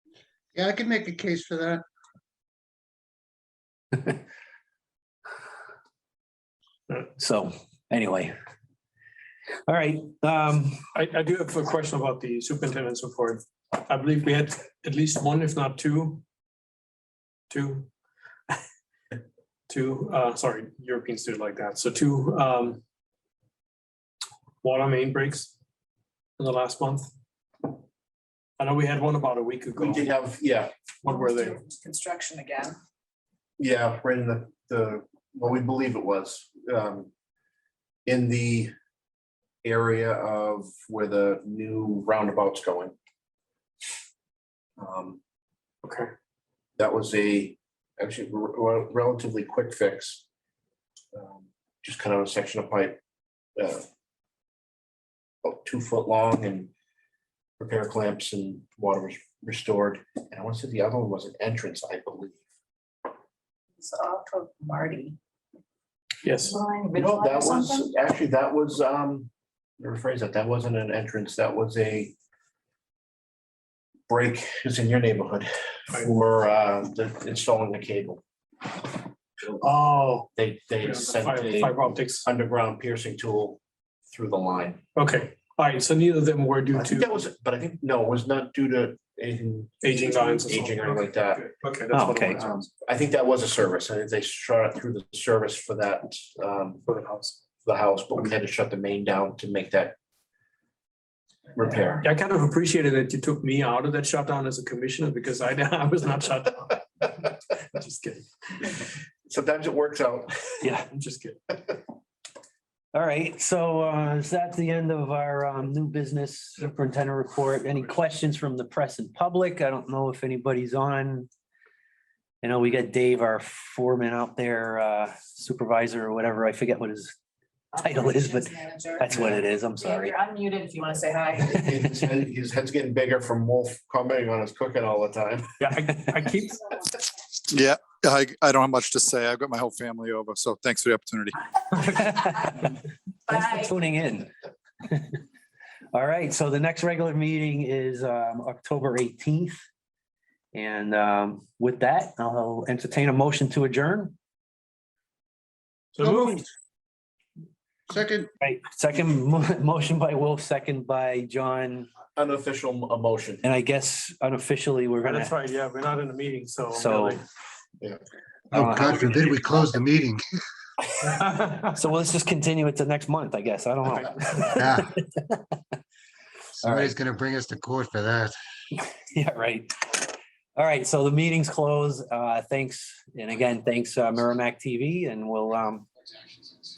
Yeah, I can make a case for that. So anyway. All right, um, I, I do have a question about the superintendent's report. I believe we had at least one, if not two. Two. Two, uh, sorry, Europeans do it like that. So two, um. Water main breaks in the last month. I know we had one about a week ago. We did have, yeah, What were they? Construction again. yeah, right in the, the, what we believe it was, um, in the area of where the new roundabout's going. Um, Okay, that was a, actually re- relatively quick fix. Um, Just kind of a section of pipe. uh, About two foot long and repair clamps and water was restored. And I want to say the other one was an entrance, I believe. It's off of Marty. yes, No, that Or was, something? actually, that was, um, let me rephrase that, that wasn't an entrance, that was a break, it's in your neighborhood for, uh, the- installing the cable. oh. They, they sent Fiber a fiber optics. underground piercing tool through the line. Okay, all right, so neither of them were due I think that to was, but I think, no, it was not due to anything. aging lines. or Aging or something. anything like that. Okay, that's what Okay. it Um, was. I think that was a service, and they shot it through the service for that, um, For the house. for the house, but we had to shut the main down to make that repair. I kind of appreciated that you took me out of that shutdown as a commissioner because I, I was not shut down. Just kidding. Sometimes it works out. yeah, I'm just kidding. all right, so uh, is that the end of our um, new business superintendent report? Any questions from the press and public? I don't know if anybody's on. You know, we got Dave, our foreman out there, uh, supervisor or whatever, I forget what his, title is, but Operations manager. that's what it is, I'm Dave, sorry. You're unmuted if you want to say hi. His head- his head's getting bigger from Wolf commenting on his cooking all the time. Yeah, I, I keep, Yeah, I, I don't have much to say. I've got my whole family over, so thanks for the opportunity. Thanks for Bye. tuning in. All right, so the next regular meeting is um, October 18th. And um, with that, I'll entertain a motion to adjourn. so moved. Second, Right, second mo- motion by Wolf, second by John, Unofficial m- emotion. and I guess unofficially, we're gonna, That's right. Yeah, we're not in a meeting, so. so. oh Uh, God forbid we close the meeting. really. So let's just continue it to next month, I guess. I don't know. Yeah. Somebody's gonna bring us to court for that. Yeah, right. All right, so the meeting's closed. Uh, thanks. And again, thanks uh, Merrimack TV and we'll um,